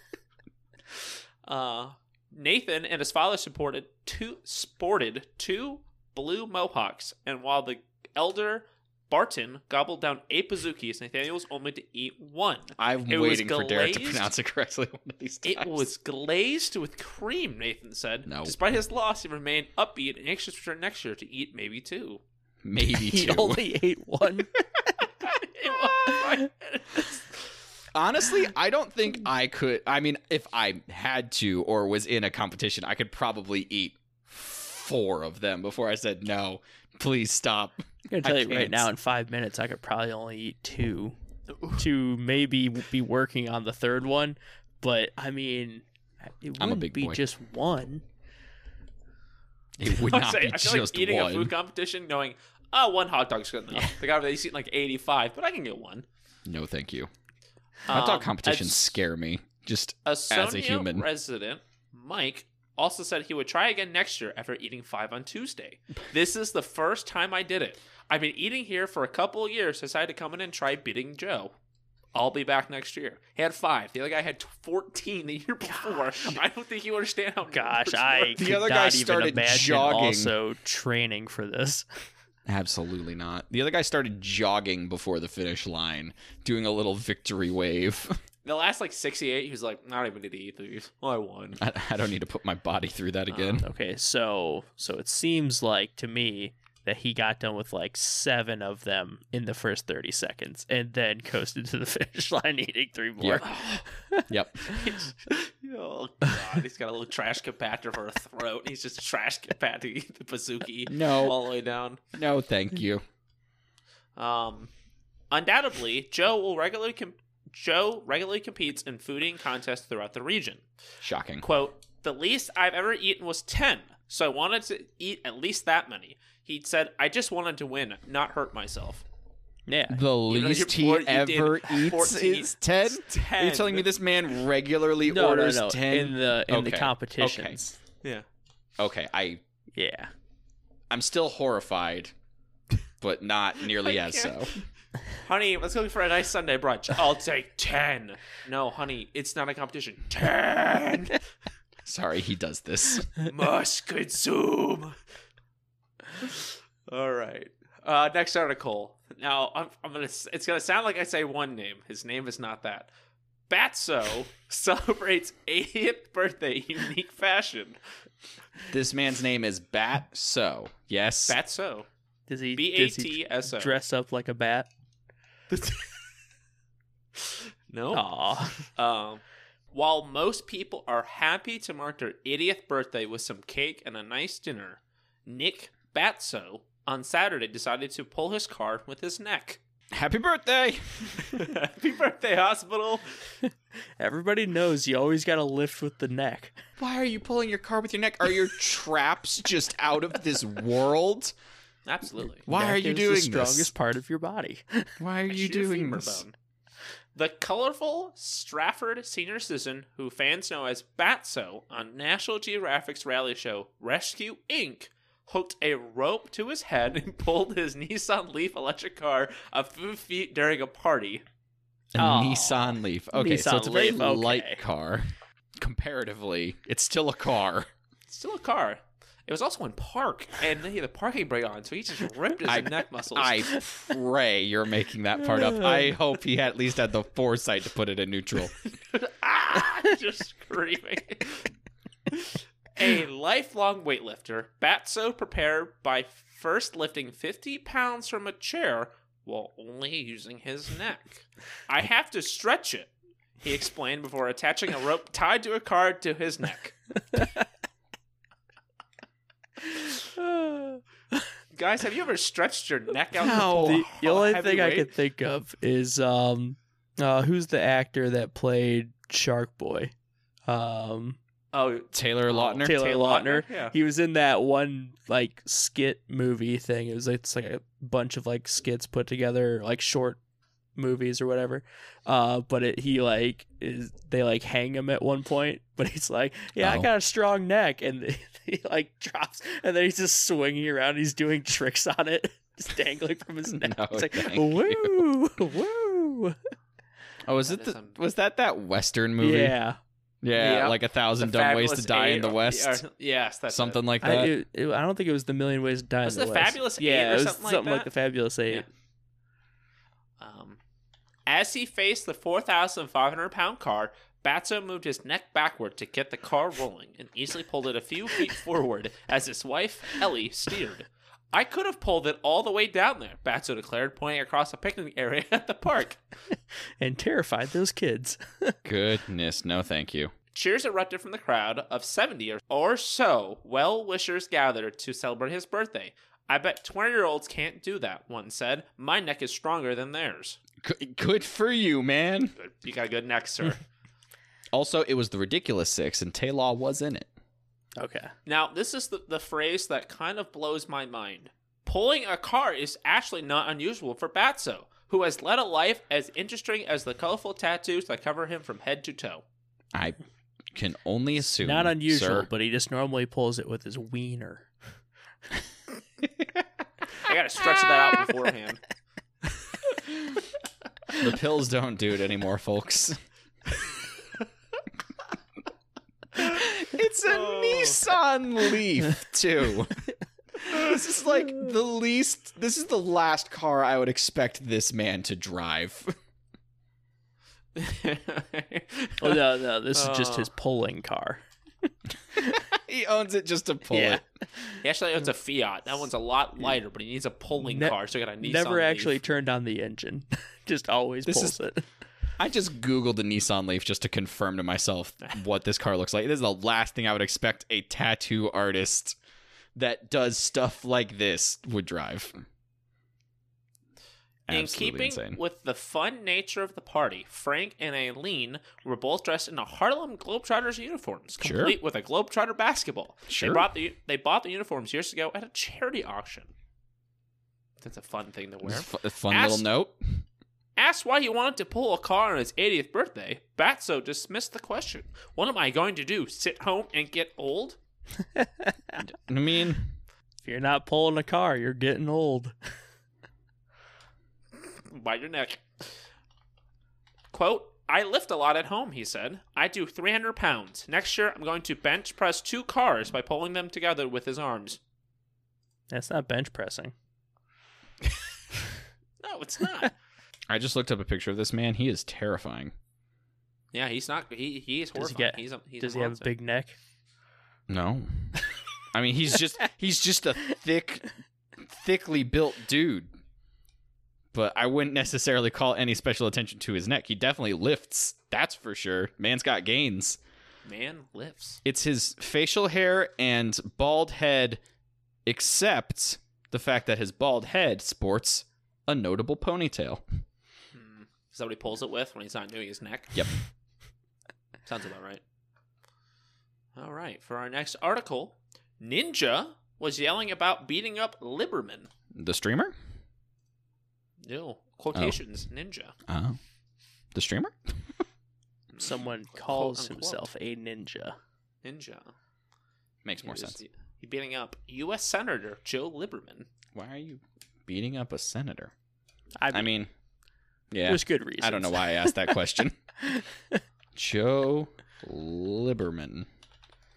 uh, Nathan and his father supported two sported two blue mohawks, and while the elder Barton gobbled down eight bazookies, Nathaniel was only to eat one. I'm It was waiting for Derek to glazed. pronounce it correctly one of these times. It was glazed with cream, Nathan said. No. Despite his loss, he remained upbeat and anxious to return next year to eat maybe two. maybe he two. only ate one. It was- Honestly, I don't think I could. I mean, if I had to or was in a competition, I could probably eat four of them before I said no. Please stop. I'm gonna tell I you right can't. now, in five minutes, I could probably only eat two, to maybe w- be working on the third one. But I mean, it I'm a wouldn't big be boy. just one. It would I'd not say- be I feel just like eating one. a food competition, going, oh, one hot dog's good enough. The guy he's eating like 85, but I can get one. No, thank you. Hot dog Um, competitions as- scare me. Just A a Sonia human. resident, Mike, also said he would try again next year after eating five on Tuesday. This is the first time I did it. I've been eating here for a couple of years. Decided to come in and try beating Joe. I'll be back next year. He had five. The other guy had 14 the year before. I don't think you understand how. Gosh, numbers I work. The could other not guy even started imagine jogging. also training for this. absolutely not. The other guy started jogging before the finish line, doing a little victory wave. The last like 68, he was like, I don't even need to eat these. I won. I, I don't need to put my body through that again. Okay, so so it seems like to me that he got done with like seven of them in the first thirty seconds, and then coasted to the finish line eating three more. yep. oh god, he's got a little trash compactor for a throat. He's just trash compacting the bazooki No. all the way down. No, thank you. Um, undoubtedly, Joe will regularly com- Joe regularly competes in fooding contests throughout the region. Shocking. Quote, the least I've ever eaten was 10, so I wanted to eat at least that many. He said, I just wanted to win, not hurt myself. Yeah. The though least you're he poor, you did ever eats 14. is 10? Are you 10. telling me this man regularly orders 10? in the in the Okay. competitions. Yeah. Okay, I, Yeah. I'm still horrified, but not nearly I as so. can't. Honey, let's go for a nice Sunday brunch. I'll take 10. No, honey, it's not a competition. 10 Sorry, he does this. must consume. All right. Uh, next article. Now, I'm, I'm gonna. It's gonna sound like I say one name. His name is not that. Batso celebrates 80th birthday in unique fashion. This man's name is Bat So. Yes. Batso. Does he B A does he T S O. dress up like a bat? No. Aw. Um, while most people are happy to mark their 80th birthday with some cake and a nice dinner, Nick Batso on Saturday decided to pull his card with his neck. Happy birthday! Happy birthday, hospital. Everybody knows you always got to lift with the neck. Why are you pulling your car with your neck? Are your traps just out of this world? Absolutely. Why Neck are you is doing the strongest this? part of your body? Why are you Shoot your doing femur this? bone. The colorful Strafford senior citizen, who fans know as Batso on National Geographic's rally show Rescue Inc., hooked a rope to his head and pulled his Nissan Leaf electric car a few feet during a party. A Aw. Nissan Leaf. Okay, so Oh. Nissan it's a very Leaf, okay. light car. Comparatively, it's still a car. It's still a car. It was also in park, and he had a parking brake on, so he just ripped his I- neck muscles. I pray you're making that part up. I hope he at least had the foresight to put it in neutral. ah, just screaming. a lifelong weightlifter, Batso prepared by first lifting 50 pounds from a chair while only using his neck. I have to stretch it, he explained before attaching a rope tied to a card to his neck. Guys, have you ever stretched your neck out? to No. pull a the, the only heavy thing I weight? could think of is um, uh, who's the actor that played Shark Boy? Um, Oh, Taylor Lautner. Taylor, Taylor Lautner. Lautner, yeah. He was in that one like skit movie thing. It was it's like a bunch of like skits put together, like short movies or whatever. Uh, but it, he like is they like hang him at one point, but he's like, "Yeah, I Oh. got a strong neck," and he like drops, and then he's just swinging around. He's doing tricks on it, just dangling from his neck. No, it's like, thank "Woo, woo." Oh, was That it is the, a- was that that Western movie? Yeah, Yeah, Yeah. like a thousand The dumb ways to Fabulous die in Eight the or- West, or- yes, that's it. something like I, that. it, it- I don't think it was the Million Ways to Die. in Was the the West. Fabulous Eight Yeah, it or was something like that? the Fabulous Eight. Yeah. Um, as he faced the 4,500 pound car, Batso moved his neck backward to get the car rolling and easily pulled it a few feet forward as his wife, Ellie, steered. I could have pulled it all the way down there, Batso declared, pointing across a picnic area at the park. and terrified those kids. Goodness, no, thank you. Cheers erupted from the crowd of 70 or- or so well wishers gathered to celebrate his birthday. I bet 20 year olds can't do that, one said. My neck is stronger than theirs. Good, good for you, man. You got a good neck, sir. Also, it was the ridiculous six, and Taylor was in it. Okay. Now, this is the, the phrase that kind of blows my mind. Pulling a car is actually not unusual for Batso, who has led a life as interesting as the colorful tattoos that cover him from head to toe. I can only assume Not unusual, sir. but he just normally pulls it with his wiener. I gotta stretch that out beforehand. the pills don't do it anymore, folks. it's a Nissan Leaf too. this is like the least. This is the last car I would expect this man to drive. Oh no, no, this is just Oh. his pulling car. he owns it just to pull Yeah. it. he actually owns a Fiat. That one's a lot lighter, but he needs a pulling Ne- car, so he got a Nissan. Never Leaf. actually turned on the engine. just always This pulls is- it. I just googled the Nissan Leaf just to confirm to myself what this car looks like. This is the last thing I would expect a tattoo artist that does stuff like this would drive. in Absolutely keeping insane. with the fun nature of the party, Frank and Aileen were both dressed in a Harlem Globetrotters uniforms, Sure. complete with a Globetrotter basketball. Sure. They brought the they bought the uniforms years ago at a charity auction. That's a fun thing to wear. It's fu- a fun Ask- little note. Asked why he wanted to pull a car on his 80th birthday, Batso dismissed the question. What am I going to do? Sit home and get old? I mean, If you're not pulling a car, you're getting old. Bite your neck. Quote, I lift a lot at home, he said. I do 300 pounds. Next year, I'm going to bench press two cars by pulling them together with his arms. That's not bench pressing. No, it's not. I just looked up a picture of this man. He is terrifying. yeah, he's not. He, he is Does he horrifying. get- he's a, he's Does he have a monster. big neck? No. I mean, he's just he's just a thick thickly built dude. But I wouldn't necessarily call any special attention to his neck. He definitely lifts, that's for sure. Man's got gains. Man lifts. It's his facial hair and bald head except the fact that his bald head sports a notable ponytail. Is that what he pulls it with when he's not doing his neck? Yep. Sounds about right. All right. For our next article, Ninja was yelling about beating up Liberman. The streamer? No. Quotations, Oh. Ninja. Uh, the streamer? Someone calls unquote. himself a ninja. Ninja. Makes more He was- sense. He beating up U.S. Senator Joe Liberman. Why are you beating up a senator? I mean, I mean, yeah. there's good reasons. I don't know why I asked that question. Joe Liberman.